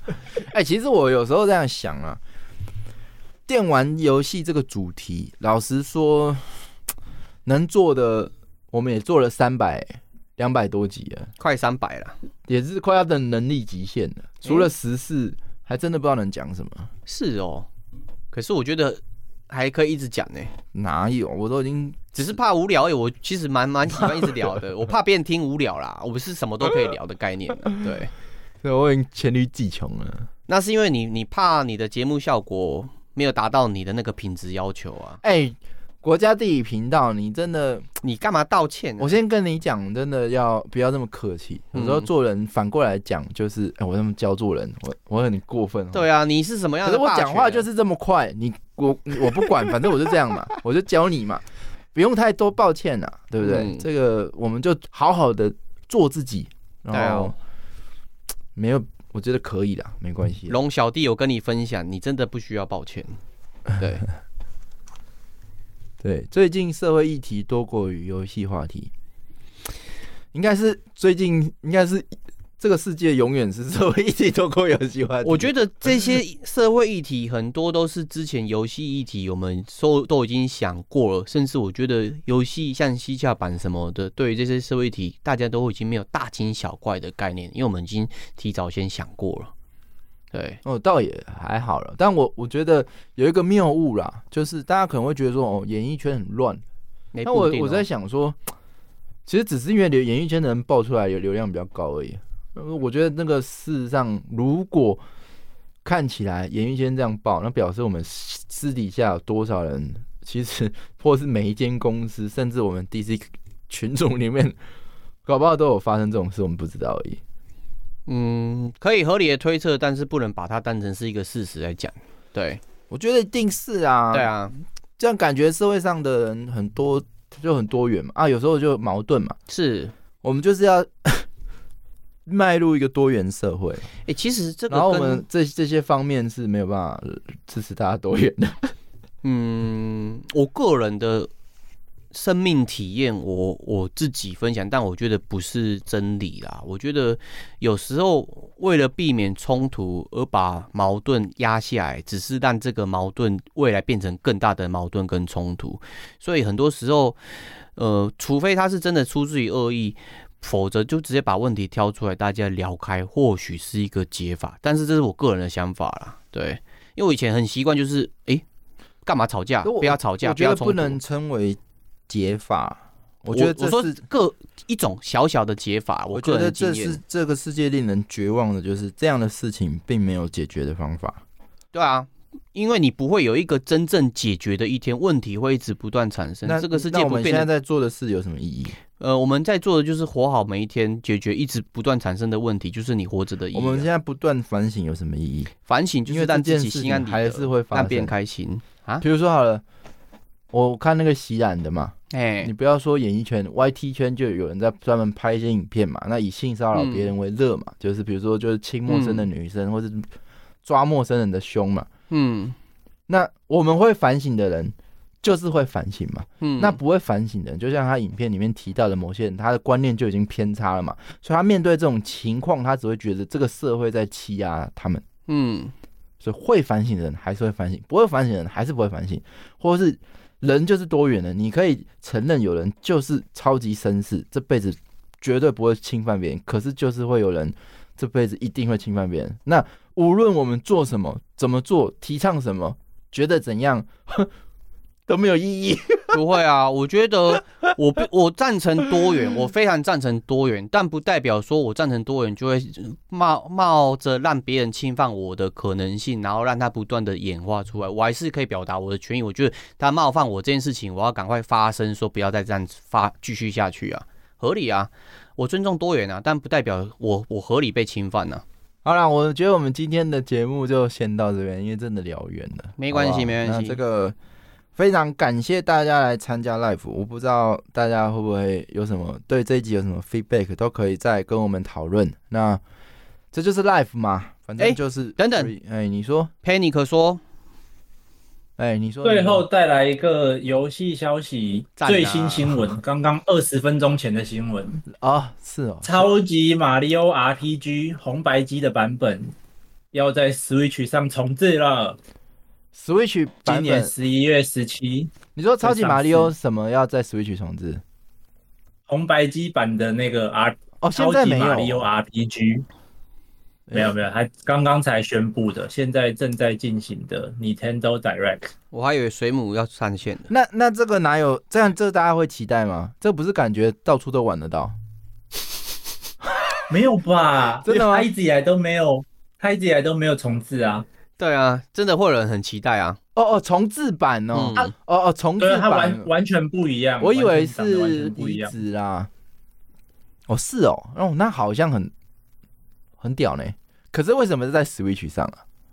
哎、其实我有时候这样想啊，电玩游戏这个主题，老实说，能做的我们也做了三百两百多集了，快三百了。也是快要等能力极限了。除了十四、还真的不知道能讲什么。是哦，可是我觉得还可以一直讲呢，哪有？我都已经只是怕无聊而已。我其实蛮蛮喜欢一直 聊的，我怕别人听无聊啦。我不是什么都可以聊的概念啊，对。对我已经黔驴技穷了。那是因为你你怕你的节目效果没有达到你的那个品质要求啊，哎、国家地理频道，你真的，你干嘛道歉、啊？我先跟你讲，真的要不要这么客气？有时候嗯做人反过来讲，就是，哎、我那么教做人，我我很过分、哦。对啊，你是什么样可的是我霸讲话权啊就是这么快，你我我不管，反正我就这样嘛， 我就教你嘛，不用太多抱歉啦，对不对？嗯这个我们就好好的做自己，然后、对啊没有，我觉得可以啦，没关系啦。龙小弟有跟你分享，你真的不需要抱歉。对， 对，最近社会议题多过于游戏话题，应该是最近应该是这个世界永远是社会议题多过游戏话题。我觉得这些社会议题很多都是之前游戏议题我们都都已经想过了，甚至我觉得游戏像西洽版什么的，对于这些社会议题，大家都已经没有大惊小怪的概念，因为我们已经提早先想过了。对，哦，倒也还好了，但我我觉得有一个谬误啦，就是大家可能会觉得说，哦，演艺圈很乱。那那我我在想说，其实只是因为流演艺圈的人爆出来有流量比较高而已。呃我觉得那个事实上，如果看起来演艺圈这样爆，那表示我们私私底下有多少人，其实 或是每一间公司，甚至我们 DC 群组里面，搞不好都有发生这种事，我们不知道而已。嗯，可以合理的推测，但是不能把它当成是一个事实来讲。对，我觉得一定是啊，对啊，这样感觉社会上的人很多，就很多元嘛啊，有时候就矛盾嘛。是。我们就是要 迈入一个多元社会，哎、其实这个然后我跟们这这些方面是没有办法呃支持大家多元的。嗯，我个人的生命体验，我我自己分享，但我觉得不是真理啦。我觉得有时候为了避免冲突而把矛盾压下来，只是让这个矛盾未来变成更大的矛盾跟冲突。所以很多时候，呃，除非他是真的出自于恶意。否则就直接把问题挑出来，大家聊开，或许是一个解法。但是这是我个人的想法啦，对，因为我以前很习惯就是，诶、干嘛吵架？可我不要吵架，我不觉要得冲突不能称为解法，我觉得我这说是各一种小小的解法，我个觉人得的经这是验。这个世界令人绝望的，就是这样的事情并没有解决的方法。对啊，因为你不会有一个真正解决的一天，问题会一直不断产生。那这个世那界我不们现在变得，在做的事有什么意义？呃，我们在做的就是活好每一天，解决一直不断产生的问题，就是你活着的意义啊。我们现在不断反省有什么意义？反省就因是为这让自件己事心安情理得，还是会发让别人生。开心啊。比如说好了，我看那个洗染的嘛，哎、你不要说演艺圈，YT 圈就有人在专门拍一些影片嘛，那以性骚扰别人为乐嘛，就是比如说就是亲陌生的女生，或是抓陌生人的胸嘛。嗯那我们会反省的人，就是会反省嘛。嗯，那不会反省的人，就像他影片里面提到的某些人，他的观念就已经偏差了嘛，所以他面对这种情况，他只会觉得这个社会在欺压他们。嗯所以会反省的人还是会反省，不会反省的人还是不会反省，或者是人就是多元的，你可以承认有人就是超级绅士，这辈子绝对不会侵犯别人，可是就是会有人这辈子一定会侵犯别人。那无论我们做什么、怎么做、提倡什么、觉得怎样， 呵都没有意义。 不会啊，我觉得我不我赞成多元，我非常赞成多元，但不代表说我赞成多元就会冒冒着让别人侵犯我的可能性，然后让它不断的演化出来。我还是可以表达我的权益，我觉得他冒犯我这件事情，我要赶快发声，说不要再这样发继续下去啊，合理啊，我尊重多元啊，但不代表我我合理被侵犯啊，好啦，我觉得我们今天的节目就先到这边，因为真的聊远了。没关系好不好没关那系这个非常感谢大家来参加 live，我不知道大家会不会有什么对这一集有什么 feedback，都可以再跟我们讨论。那这就是 live 嘛，反哎正就是、等等，哎、你说， Panic 说，哎、你说，最后你说带来一个游戏消息，赞啊最新 新闻，刚刚二十分钟前的新闻，哦，是哦，《超级马里奥 RPG》红白机的版本要在 Switch 上重置了， Switch 今版年本，十一月十七，你说超级马里奥上什么要在 Switch 重置？红白机版的那个 R 哦，现超在级没马里有奥，RPG。没有没有，还刚刚才宣布的，现在正在进行的 Nintendo Direct。我还以为水母要上线的，那那这个哪有这样？这大家会期待吗？这不是感觉到处都玩得到？没有吧？真的吗他一直以来都没有，他一直以来都没有重置啊。对啊，真的会有人很期待啊，哦哦，重置版哦，嗯哦哦，重置对，它版完，完全不一样。我以为完全长得完是全不移一样。植啦。哦，是哦，哦，那好像很很屌呢。可是为什么是在 Switch 上啊？